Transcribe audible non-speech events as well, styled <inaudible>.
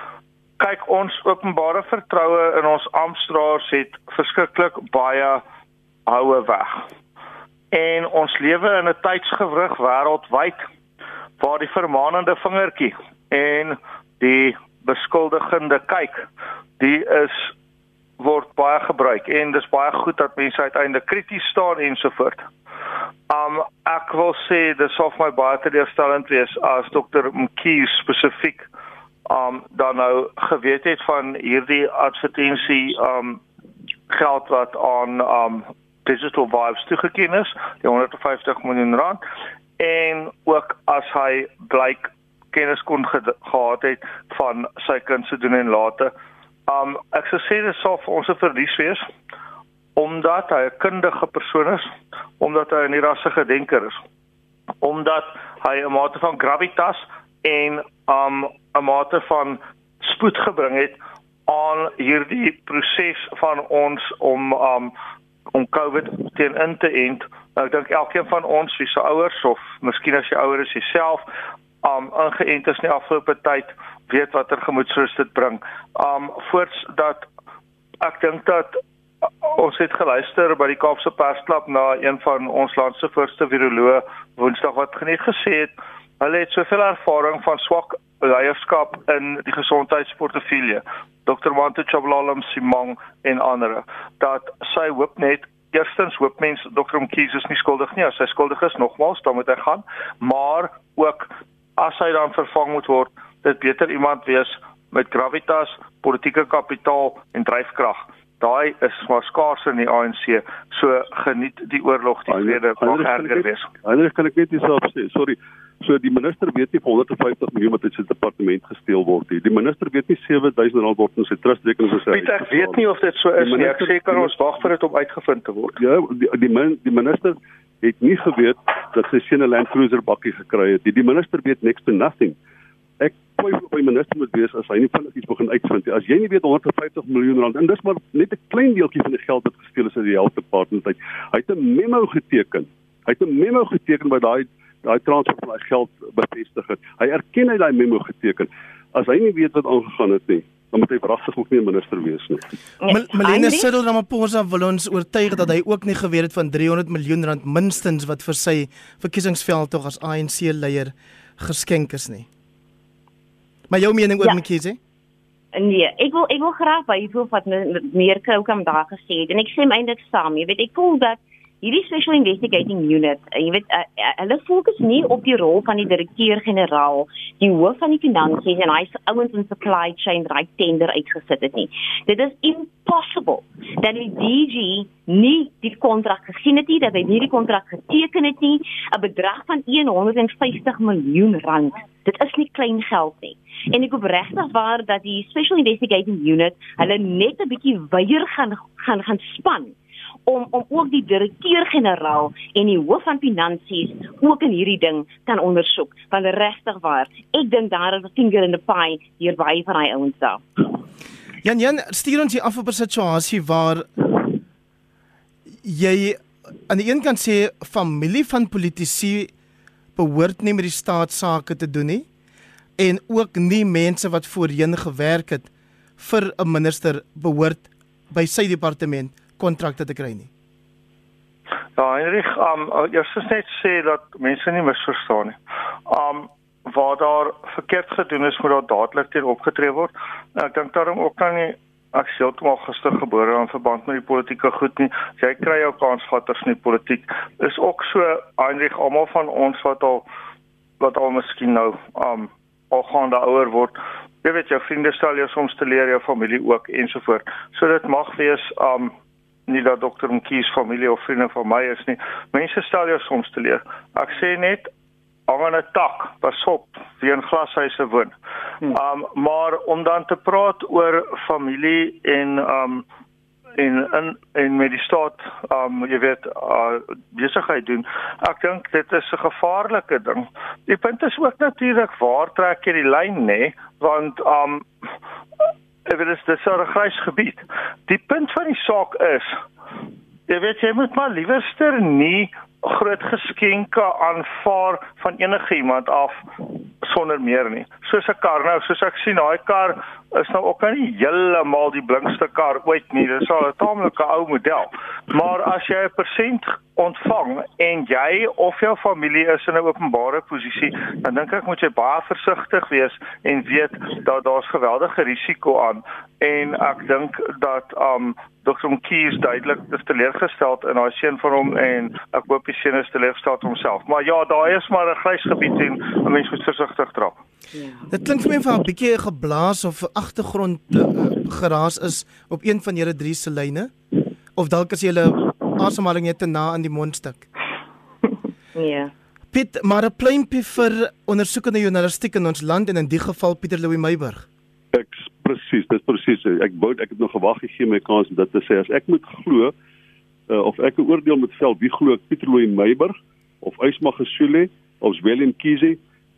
Kyk ons openbare vertroue in ons amptdraers het verskriklik baie houe weg. En ons lewe in 'n tydsgewrig wêreldwyd waar die vermaanende vingertjie en die beskuldigende kyk, die is word baie gebruik en dis baie goed dat mense uiteindelik krities staan ensovoorts. Um ek wil sê dis of my baie teleurstellend wees as Dr. Mkhize spesifiek um dan nou geweet het van hierdie advertensie um geld wat aan um digital vibes toegeken is, die 150 miljoen rand en ook as hy blyk kennis kon ge gehad het van sy kind se doen en late. Um ek sou sê dit sou vir ons 'n verlies wees omdat hy 'n kundige persoon is, omdat hy 'n rassige denker is, omdat hy 'n mate van gravitas en um 'n mate van spoed gebring het aan hierdie proses van ons om um om COVID teen in te ent. Nou, ek dink elkeen van ons wie se ouers of miskien as jy ouer is jouself um ingeënt is in die afgelope tyd weet watter gemoedsrus dit bring. Um voorts dat ek dink dat ons het geluister by die Kaapse Persklub na een van ons land se voorste viroloog Woensdag wat geniet gesê het hulle het soveel ervaring van swak leierskap in die gesondheidsportefeulje Dr. Mantu Chablalam Simong en ander dat sy hoop net eerstens hoop mense Dr. Mkhize is nie skuldig nie as hy skuldig is nogmaals dan moet hy gaan maar ook as hy dan vervang moet word dit beter iemand wees met gravitas, politieke kapitaal en dryfkrag daai is maar skaars in die ANC. So geniet die oorlog die vrede mag erger wees. Anders kan ek net iets op sê. Sorry. So die minister weet nie vir 150 miljoen wat uit sy departement gesteel word nie. Die minister weet nie 7000 rand word in sy trustrekening gesê. Piet, ek weet nie of dit so is nie. Ek sê kan ons wag vir dit om uitgevind te word. Ja, die die, min, die minister het nie geweet dat sy seun 'n Land Cruiser bakkie gekry het. Die, die minister weet next to nothing ek kwai op my minister moet wees as hy nie vinnig iets begin uitvind nie. As jy nie weet 150 miljoen rand en dis maar net 'n klein deeltjie van die geld wat gesteel is uit die health department uit. Hy het 'n memo geteken. Hy het 'n memo geteken by daai daai transfer van daai geld bevestig het. Hy erken hy daai memo geteken. As hy nie weet wat aangegaan het nie, dan moet hy wragtig ook nie 'n minister wees nie. Nee, Melanie Cyril Ramaphosa wil ons oortuig dat hy ook nie geweet het van 300 miljoen rand minstens wat vir sy verkiesingsveld tog as ANC leier geskenk is nie. Maar jou mening oor ja. Mkhize? Nee, ek wil ek wil graag by hoeveel wat meer Kroukamp daar gesê het en ek sê my eintlik saam, jy weet ek voel dat hierdie special investigating unit, jy weet uh, uh, hulle fokus nie op die rol van die direkteur-generaal, die hoof van die finansies en hy se ouens in supply chain raai tender uitgesit het nie. Dit is impossible dat die DG nie die kontrak gesien het nie, dat hy nie die kontrak geteken het nie, 'n bedrag van 150 miljoen rand. Dit is nie klein geld nie. En ek hoop regtig waar dat die special investigating unit hulle net 'n bietjie weier gaan gaan gaan span om om ook die direkteur-generaal en die hoof van finansies ook in hierdie ding kan ondersoek want regtig waar ek dink daar is 'n finger in the pie hier by van hy ouens daar. Jan Jan stuur ons hier af op 'n situasie waar jy aan die een kant sê familie van politici behoort nie met die staatsake te doen nie en ook nie mense wat voorheen gewerk het vir 'n minister behoort by sy departement kontrakte te kry nie. Ja, Heinrich, um eers net sê dat mense nie misverstaan nie. Um waar daar verkeerd gedoen is, moet daar dadelik teen opgetree word. Nou, ek dink daarom ook dan nie ek sê toe maar gister gebore in verband met die politieke goed nie. Jy kry jou kansvatters in die politiek. Is ook so Heinrich almal van ons wat al wat al miskien nou um al gaan daar ouer word. Jy weet jou vriende stel jou soms te leer jou familie ook ensovoort. So dit mag wees um nie dat dokter Mkhize familie of vriende van my is nie. Mense stel jou soms te leer. Ek sê net hang aan 'n tak, pas op, wie in glashuise woon. Hmm. Um maar om dan te praat oor familie en um en in en met die staat um jy weet uh, besigheid doen. Ek dink dit is 'n gevaarlike ding. Die punt is ook natuurlik waar trek jy die lyn nê? Nee? Want um dit is dis 'n grys gebied. Die punt van die saak is jy weet jy moet maar liewerster nie groot geskenke aanvaar van enige iemand af sonder meer nie. Soos 'n kar nou, soos ek sien daai kar is nou ook nie heeltemal die blinkste kar ooit nie. Dis al 'n taamlike ou model. Maar as jy 'n persent ontvang en jy of jou familie is in 'n openbare posisie, dan dink ek moet jy baie versigtig wees en weet dat daar's geweldige risiko aan en ek dink dat um Dr. Mkies duidelik is teleurgestel in daai seun van hom en ek hoop die seun is teleurgestel homself. Maar ja, daar is maar 'n grys gebied en 'n mens moet versigtig trap. Ja. Dit klink vir my van 'n bietjie geblaas of agtergrond uh, geraas is op een van julle drie se lyne of dalk as jy hulle asemhaling net te na aan die mondstuk. Ja. <laughs> Piet, maar 'n pleintjie vir ondersoekende journalistiek in ons land en in die geval Pieter Louw Meyburg. Ek presies, dis presies. Ek wou ek het nog gewag gegee my kans om dit te sê as ek moet glo uh, of ek 'n oordeel moet vel wie glo Pieter Louw Meyburg of Ysma Gesule of Willem Kiese